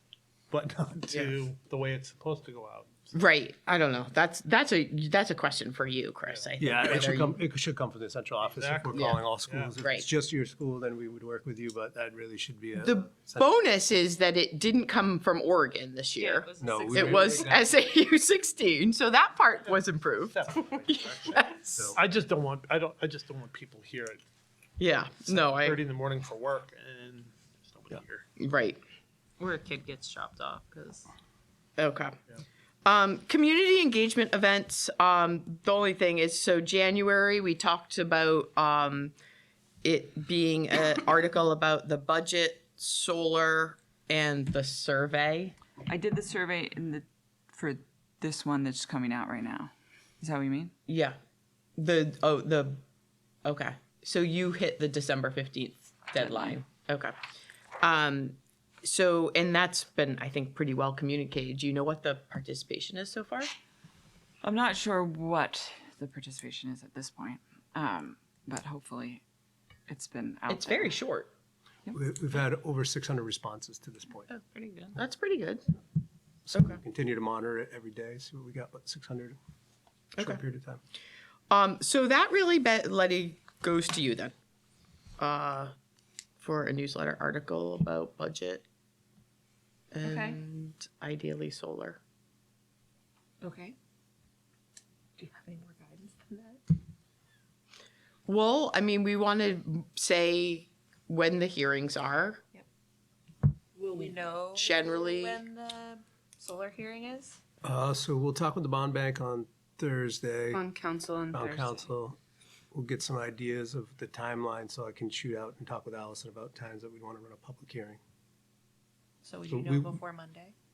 but not to the way it's supposed to go out. Right. I don't know. That's, that's a, that's a question for you, Chris. I think. Yeah, it whether should you- come, it should come from the central office if we're Exactly. Yeah. calling all schools. If Right. it's just your school, then we would work with you, but that really should be a. The bonus is that it didn't come from Oregon this Yeah, year. it was No, six- we- It was SAU 16, so that part was improved. Yes. So- I just don't want, I don't, I just don't want people here at Yeah. No, I, thirty in the morning for work and there's nobody Yeah. here. right. where a kid gets chopped off because Okay. Um, community engagement events. Um, the only thing is, so January, we talked about, um, it being an article about the budget, solar, and the survey. I did the survey in the, for this one that's coming out right now. Is that what you mean? Yeah. The, oh, the, okay. So you hit the December 15th deadline. Okay. Um, so, and that's been, I think, pretty well communicated. Do you know what the participation is so far? I'm not sure what the participation is at this point, um, but hopefully it's been out It's very there. short. We- We've had over six hundred responses to this Oh, point. pretty good. That's pretty good. So we continue to monitor it every day, see what we got, but six hundred, short period of time. Um, so that really, be- Letty, goes to you then, uh, for a newsletter article about budget and ideally solar. okay. Do you have any more guidance than that? Well, I mean, we want to say when the hearings are. Will we know Generally- when the solar hearing is? Uh, so we'll talk with the bond bank on Thursday, On council and bond Thursday. council. We'll get some ideas of the timeline, so I can shoot out and talk with Allison about times that we'd want to run a public hearing. So So you know we- before Monday?